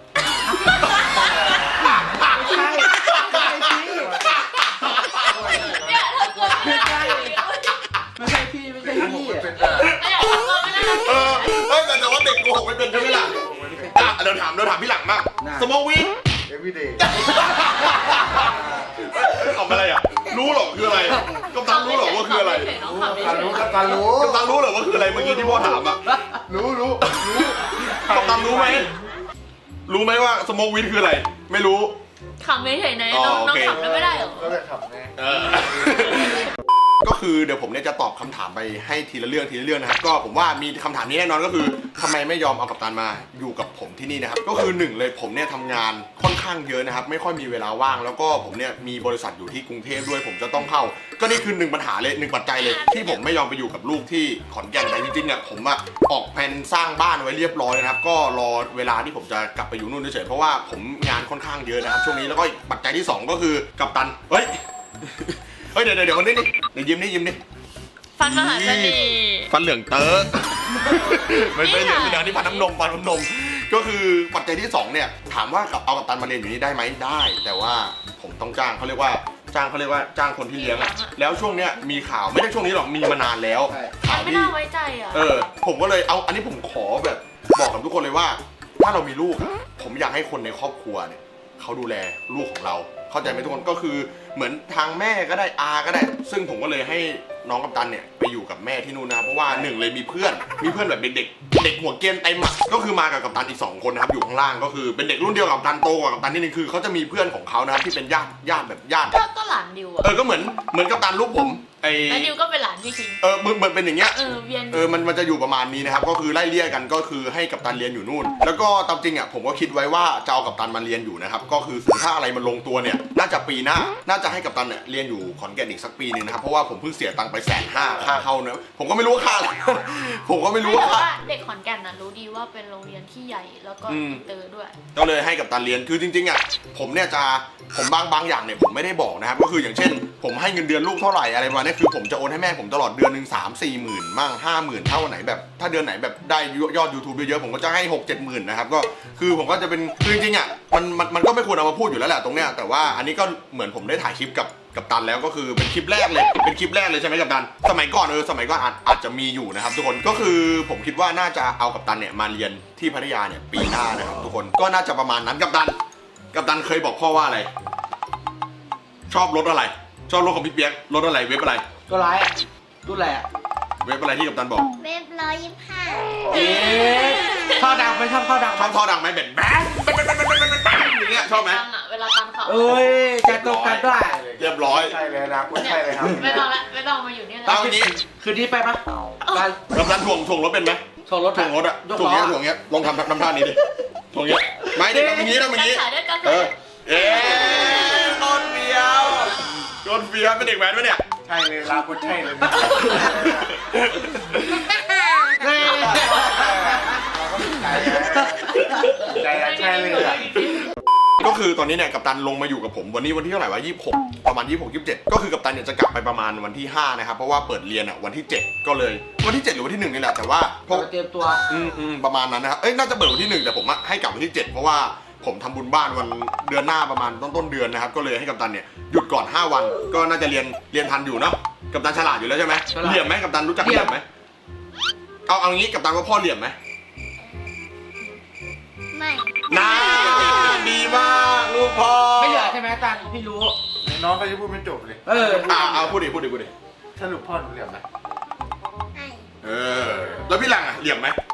โล่เนี่ยเธอกลัวไม่ได้ไม่ใช่พี่ไม่ใช่พี่อะไอ้อยากทำตัวไม่ได้เออเฮ้ยแต่แต่ว่าเด็กโกหกไม่เป็นใช่ไหมล่ะอะเดี๋ยวถามเดี๋ยวถามพี่หลังบ้างสมองวิน everyday ทำอะไรอะ รู้เหรอคืออะไรกัปตันรู้เหรอว่าคืออะไรน้องขำไม่การเฉรู้ยกับการรู้กัปตันรู้เหรอว่าคืออะไรเมื่อกี้ที่พ่อถามอะรู้รู้รู้กัปตันรู้ไหมรู้ไหมว่าสมองวินคืออะไร ไม่รู้ขำไม่เฉยนะน้องน้องขำแล้วไม่ได้เหรอ ก็เลยขับไงเออ ก็คือเดี๋ยวผมเนี่ยจะตอบคำถามไปให้ทีละเรื่องทีละเรื่องนะครับก็ผมว่ามีคำถามนี้แน่นอนก็คือทำไมไม่ยอมเอากัปตันมาอยู่กับผมที่นี่นะครับก็คือหนึ่งเลยผมเนี่ยทำงานค่อนข้างเยอะนะครับ ไม่ค่อยมีเวลาว่าง แล้วก็ผมเนี่ยมีบริษัทอยู่ที่กรุงเทพด้วยผมจะต้องเข้า ก็นี่คือหนึ่งปัญหาเลยหนึ่งปัจจัยเลยที่ผมไม่ยอมไปอยู่กับลูกที่ขอนแก่นแต่จริงๆเนี่ยผมอะออกแผนสร้างบ้านไว้เรียบร้อยนะครับก็รอเวลาที่ผมจะกลับไปอยู่นู่นเฉยๆเพราะว่าผมงานค่อนข้างเยอะนะครับช่วงนี้แล้วก็ปัจจัยที่สองก็คือกัปตันเฮ้ย เฮ้ยเดี๋ยวเดี๋ยวเดี๋ยวคนนี้นี่เดี๋ยวยิ้มนี่ยิ้มนี่ฟันมหาเสน่ห์ ฟันเหลืองเต๋อไม่ไม่เหรียญที่เดียวนี่พันน้ำนมพันน้ำนม ก็คือปัจจัยที่สองเนี่ยถามว่ากับเอากับตันมาเรียนอยู่นี่ได้ไหมได้ แต่ว่าผมต้องจ้างเขาเรียกว่าจ้างเขาเรียกว่าจ้างคนที่เลี้ยงอะแล้วช่วงเนี้ยมีข่าวไม่ได้ช่วงนี้หรอกมีมานานแล้วใช่ ข่าวไม่ที่ น่าไว้ใจอะ เออผมก็เลยเอาอันนี้ผมขอแบบบอกกับทุกคนเลยว่า ถ้าเรามีลูกอะผมอยากให้คนในครอบครัวเนี่ยเขาดูแลลูกของเรา เข้าใจไหมทุกคนก็คือ เหมือนทางแม่ก็ได้อาก็ได้ ซึ่งผมก็เลยให้น้องกัปตันเนี่ยไปอยู่กับแม่ที่นู่นนะครับเพราะว่าหนึ่งเลยมีเพื่อน มีเพื่อนแบบเด็กๆเด็กหัวเกรียนเต็มอะก็คือมากับกัปตันอีกสองคนนะครับอยู่ข้างล่างก็คือเป็นเด็กรุ่นเดียวกับกัปตันโตกว่ากัปตันนิดนึงคือเขาจะมีเพื่อนของเขานะครับที่เป็นญาติญาติแบบญาติ ก็ก็หลานดิวอะเออก็เหมือนเหมือนกัปตันลูกผมไอแล้วดิวก็เป็นหลานพี่คิง เออเหมือนเหมือนเป็นอย่างเงี้ย เออเวียนเออ มัน มันจะอยู่ประมาณนี้นะครับ ก็คือไล่เลี่ยกันก็คือให้กัปตันเรียนอยู่นู่น แล้วก็ตามจริงอะผมก็คิดไว้ว่าจะเอากัปตันมาเรียนอยู่นะครับ ก็คือถ้าอะไรมันลงตัวเนี่ยน่า จะปีหน้า น่าจะให้กัปตันเนี่ยเรียนอยู่ขอนแก่นอีกสักปีหนึงนะครับ เพราะว่าผมเพิ่งเสียตังค์ไปแสนห้าค่าเข้าเนอะผมก็ไม่รู้ว่าค่าอะไร ผมก็ไม่รู้ว่าแต่ค่า ว่าเด็กขอนแก่นน่ะรู้ดีว่าเป็นโรงเรียนที่ใหญ่แล้วก็อืม อินเตอร์ด้วย ก็เลยให้กับตันเรียน คือจริงๆอะ ผมเนี่ยจะ ผมบางบางอย่างเนี่ยผมไม่ได้บอกนะครับ ก็คืออย่างเช่น ผมให้เงินเดือนลูกเท่าไหร่อะไรประมาณเนี้ยคือผมจะโอนให้แม่ผมตลอดเดือนหนึ่งสามสี่หมื่นมั่งห้าหมื่นเท่าไหนแบบ ถ้าเดือนไหนแบบได้ยอด YouTube เยอะๆ ผมก็จะให้หกเจ็ดหมื่นนะครับ ก็คือผมก็จะเป็น คือจริงๆอะ มันมันมันก็ไม่ควรเอามาพูดอยู่แล้วแหละตรงเนี้ย แต่ว่าอันนี้ก็เหมือนผมได้ถ่ายคลิปกับกับตันแล้วก็คือเป็นคลิปแรกเลยเป็นคลิปแรกเลยใช่ไหมกับตัน สมัยก่อนเออสมัยก่อนอาจอาจจะมีอยู่นะครับทุกคนก็คือผมคิดว่าน่าจะเอากับตันเนี่ยมาเรียนที่พัทยาเนี่ยปีหน้านะครับทุกคนก็น่าจะประมาณนั้นกับตัน กับตันเคยบอกพ่อว่าอะไร ชอบรถอะไร ชอบรถของพี่เปียกรถอะไรเว็บอะไรตัวร้ายอะรุ่นอะไรอะเว็บอะไรที่กับตันบอกเว็บร้อยยี่สิบห้าเอ๊ะท่อดังไหมชอบท่อดังไหชมอบท่อดังไหมแบบแบ๊ดแบ๊ดแบ๊ดแบ๊ดแบ๊ดแบ๊ดแบ๊ดอย่างเงี้ยชอบไหม ตังอะเวลาตังเขา เอ้ยจะ ตรงกันด้วย เรียบร้อย ใช่เลยนะไม่ใช่เลยครับ ไม่ต้องละไม่ต้องมาอยู่เนี่ยแล้เอาวอย่างนี้คืนนี้ไปปะไปกับตันถ่วงถ่วงรถเป็นไหมส่งรถถ่วงรถอะถ่วงเงี้ยถ่วงเงี้ยลองทำทำท่านี้ดิถ่วงเงี้ยไม่ดิทำอย่างนี้ทำอย่างนี้ขายด้วยกันเออเอ๊ะต้นเฟียวต้นเฟียวเป็นเด็กแว้นปะเนี่ยใช่เลยลาคนใช่เลยเฮ้ยใจใช่เลยอะ ก็คือตอนนี้เนี่ยกัปตันลงมาอยู่กับผมวันนี้วันที่เท่าไหร่วะ26ประมาณ26 27ก็คือกัปตันเนี่ยจะกลับไปประมาณวันที่5นะครับเพราะว่าเปิดเรียนอะวันที่7ก็เลยวันที่7หรือวันที่1นี่แหละแต่ว่าพพอวกเตรียมตัวอืมอืมประมาณนั้นนะครับเอ้ยน่าจะเปิดวันที่1แต่ผมอะให้กลับวันที่7เพราะว่าผมทำบุญบ้านวันเดือนหน้าประมาณต้นต้นๆเดือนนะครับ ก็เลยให้กัปตันเนี่ยหยุดก่อน 5 วันก็น่าจะเรียนเรียนทันอยู่เนาะกัปตันฉลาดอยู่แล้วใช่ไหมฉลาดเหลี่ยมไหมกัปตันรู้จักเหลี่ยมไหมเอาเอางี้กัปตันว่าพ่อเหลี่ยมไหมไม่น่า ดีมากลูกพ่อไม่เหลือใช่ไหมตังค์พี่รู้ น้องเขาจะพูดไม่จบเลยเออ อ่าเอาพูดดิพูดดิพูดดิสรุปพ่อหนูเหลี่ยมไหมไม่เออแล้วพี่หลังอะเหลี่ยมไหม